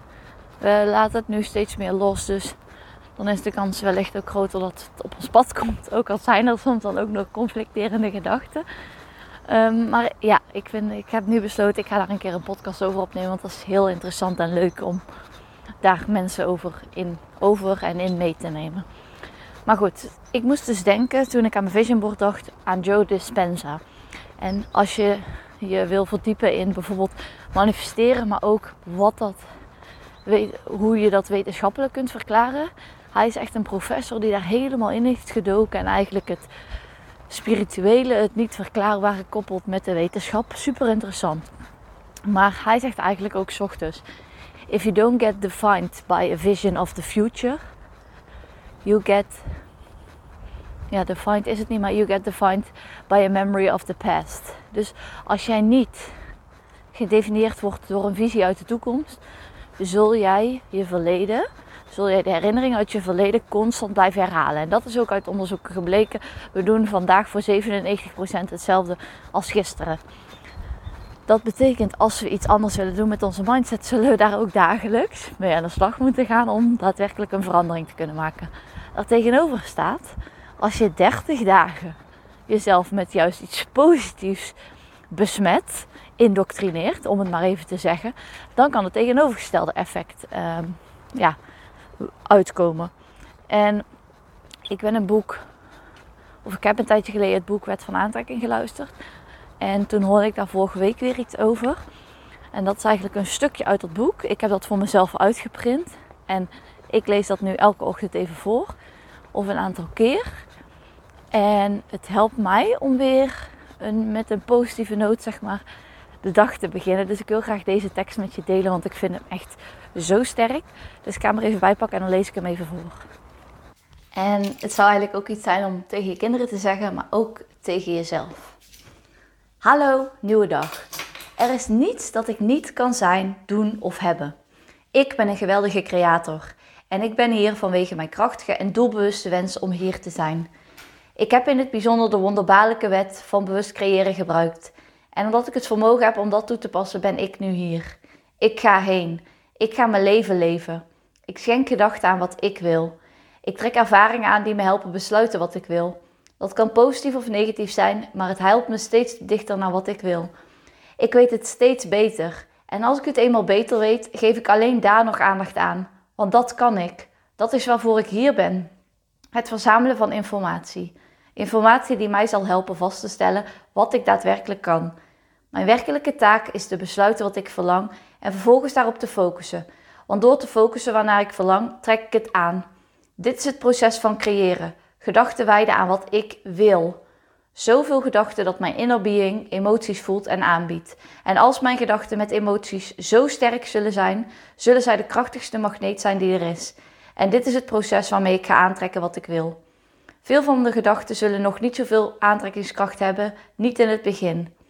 we laten het nu steeds meer los. Dus dan is de kans wellicht ook groter dat het op ons pad komt. Ook al zijn er soms dan ook nog conflicterende gedachten. Um, maar ja, ik, vind, ik heb nu besloten, ik ga daar een keer een podcast over opnemen. Want dat is heel interessant en leuk om daar mensen over, in, over en in mee te nemen. Maar goed, ik moest dus denken toen ik aan mijn vision board dacht aan Joe Dispenza. En als je je wil verdiepen in bijvoorbeeld manifesteren, maar ook wat dat, hoe je dat wetenschappelijk kunt verklaren, hij is echt een professor die daar helemaal in heeft gedoken en eigenlijk het spirituele, het niet verklaarbare koppelt met de wetenschap. Super interessant. Maar hij zegt eigenlijk ook ochtends: If you don't get defined by a vision of the future, you get. Ja, defined is het niet, maar you get defined by a memory of the past. Dus als jij niet gedefinieerd wordt door een visie uit de toekomst, zul jij je verleden zul je de herinneringen uit je verleden constant blijven herhalen. En dat is ook uit onderzoeken gebleken. We doen vandaag voor 97% hetzelfde als gisteren. Dat betekent als we iets anders willen doen met onze mindset, zullen we daar ook dagelijks mee aan de slag moeten gaan om daadwerkelijk een verandering te kunnen maken. Daar tegenover staat, als je 30 dagen jezelf met juist iets positiefs besmet, indoctrineert, om het maar even te zeggen, dan kan het tegenovergestelde effect uh, ja, uitkomen. En ik ben een boek, of ik heb een tijdje geleden het boek Wet van Aantrekking geluisterd. En toen hoorde ik daar vorige week weer iets over. En dat is eigenlijk een stukje uit dat boek. Ik heb dat voor mezelf uitgeprint. En ik lees dat nu elke ochtend even voor. Of een aantal keer. En het helpt mij om weer een, met een positieve noot, zeg maar, de dag te beginnen. Dus ik wil graag deze tekst met je delen, want ik vind hem echt zo sterk. Dus ik ga hem er even bij pakken en dan lees ik hem even voor. En het zou eigenlijk ook iets zijn om tegen je kinderen te zeggen, maar ook tegen jezelf. Hallo, nieuwe dag. Er is niets dat ik niet kan zijn, doen of hebben. Ik ben een geweldige creator en ik ben hier vanwege mijn krachtige en doelbewuste wens om hier te zijn. Ik heb in het bijzonder de wonderbaarlijke wet van bewust creëren gebruikt. En omdat ik het vermogen heb om dat toe te passen, ben ik nu hier. Ik ga heen. Ik ga mijn leven leven. Ik schenk gedachten aan wat ik wil. Ik trek ervaringen aan die me helpen besluiten wat ik wil. Dat kan positief of negatief zijn, maar het helpt me steeds dichter naar wat ik wil. Ik weet het steeds beter En als ik het eenmaal beter weet, geef ik alleen daar nog aandacht aan. Want dat kan ik. Dat is waarvoor ik hier ben. Het verzamelen van informatie. Informatie die mij zal helpen vast te stellen wat ik daadwerkelijk kan. Mijn werkelijke taak is te besluiten wat ik verlang en vervolgens daarop te focussen. Want door te focussen waarnaar ik verlang, trek ik het aan. Dit is het proces van creëren. Gedachten wijden aan wat ik wil. Zoveel gedachten dat mijn inner being emoties voelt en aanbiedt. En als mijn gedachten met emoties zo sterk zullen zijn, zullen zij de krachtigste magneet zijn die er is. En dit is het proces waarmee ik ga aantrekken wat ik wil. Veel van de gedachten zullen nog niet zoveel aantrekkingskracht hebben, niet in het begin.